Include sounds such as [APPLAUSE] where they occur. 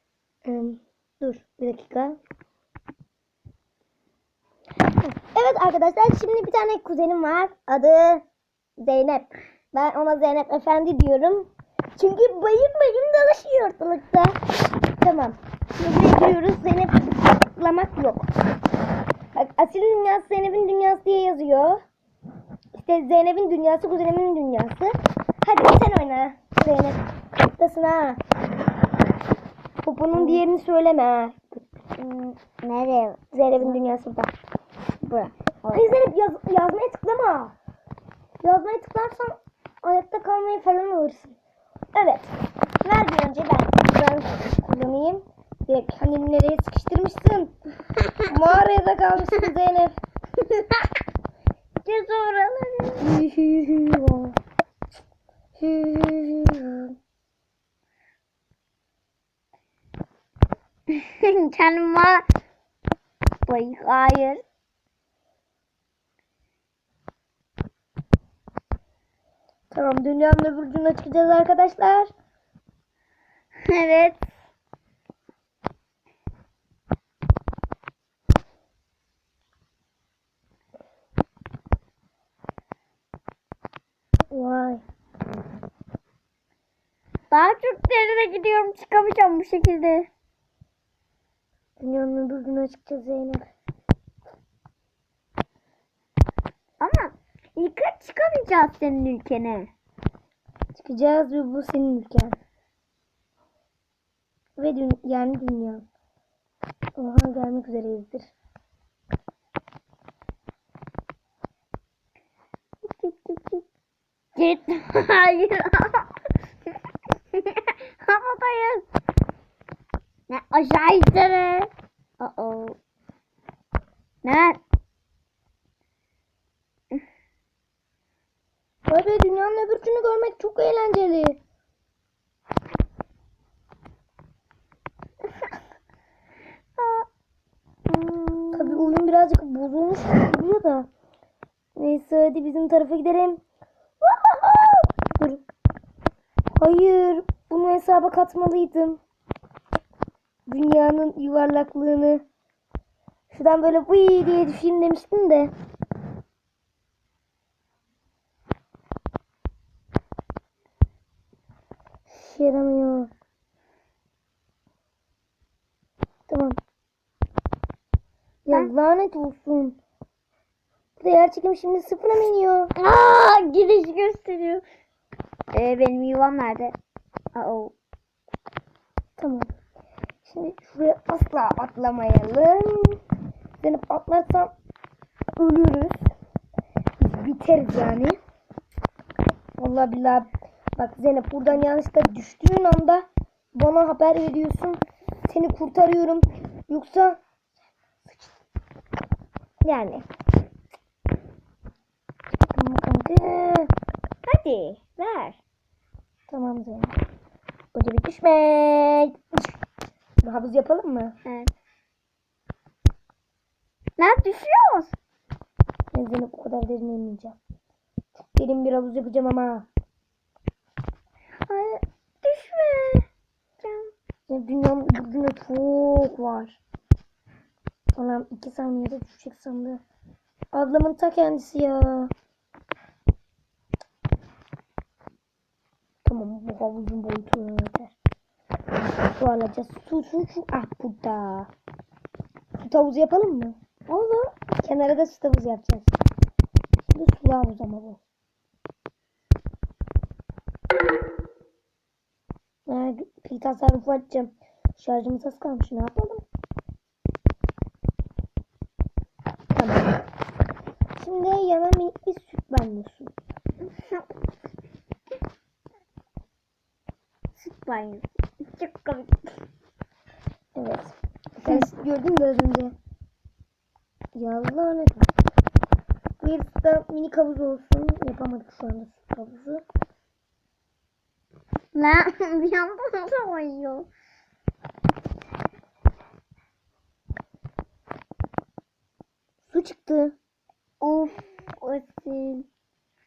dur bir dakika. Evet arkadaşlar şimdi bir tane kuzenim var. Adı Zeynep. Ben ona Zeynep Efendi diyorum. Çünkü bayım bayım dolaşıyor ortalıkta. Tamam. Şimdi buraya giriyoruz. Zeynep tıklamak yok. Bak Asil dünyası Zeynep'in dünyası diye yazıyor. İşte Zeynep'in dünyası kuzenimin dünyası. Hadi sen oyna Zeynep. Kaptasın ha. Poponun diğerini söyleme ha. Hmm, Nereye? Zeynep'in dünyası burada. Bura. Hayır Zeynep yaz, yazmaya tıklama. Yazmaya tıklarsan hayatta kalmayı falan alırsın. Evet. Ver bir önce ben. Ben kullanayım. Direkt hani nereye sıkıştırmışsın? [LAUGHS] Mağaraya da kalmışsın Zeynep. [LAUGHS] Göz oraları. Kendim var. Bay hayır. tamam dünyanın öbür ucuna çıkacağız arkadaşlar. [LAUGHS] evet. Vay. Daha çok derine gidiyorum. Çıkamayacağım bu şekilde. Dünyanın öbür ucuna çıkacağız Zeynep. Ama yukarı çıkamayacağız senin ülkene. Çıkacağız ve bu senin ülken. Ve dün, yani dünya. Oha gelmek üzereyizdir. Git. [LAUGHS] Hayır. [LAUGHS] Havadayız. Ne aşağı yukarı. Uh oh. Ne? [LAUGHS] Vay be dünyanın öbür ucunu görmek çok eğlenceli. [LAUGHS] Tabii oyun birazcık bozulmuş gibi da. Neyse hadi bizim tarafa gidelim. Dur. Hayır. Bunu hesaba katmalıydım. Dünyanın yuvarlaklığını. Şuradan böyle vıy diye düşeyim demiştim de. İşe yaramıyor. Tamam. Ya Ben- lanet olsun. Yer çekimi şimdi sıfıra mı iniyor? Aa, gidiş gösteriyor. Ee, benim yuvam nerede? Uh oh. Tamam. Şimdi şuraya asla atlamayalım. Zeynep atlarsam ölürüz. Biteriz yani. Vallahi billahi bak Zeynep buradan yanlışlıkla düştüğün anda bana haber veriyorsun. Seni kurtarıyorum. Yoksa yani. Hadi ver. Tamam Zeynep. Önce bir düşmek. Havuz yapalım mı? Evet. Lan düşüyoruz. Ben Zeynep o kadar derine inmeyeceğim. Çok derin bir havuz yapacağım ama. Hayır. Düşme. Yani dünyanın ucunda çok var. Anam iki saniyede düşecek sandı. Ablamın ta kendisi ya. Tamam bu havuzun boyutu yeter. Su alacağız. Su su su. Ah burada. Süt havuzu yapalım mı? Olur. Kenara da süt havuzu yapacağız. Bu sulu havuz ama bu. Ha, pil tasarrufu. Şarjımız az kalmış. Ne yapalım? Tamam. Şimdi yana minik bir süt banyosu. Banyosu. Çok komik. Evet. Sen mü az önce? Yallah ne Bir de minik havuz olsun. Yapamadık şu anda süt havuzu. Lan [LAUGHS] bir yandan da oynuyor. Su çıktı. Of. Asil.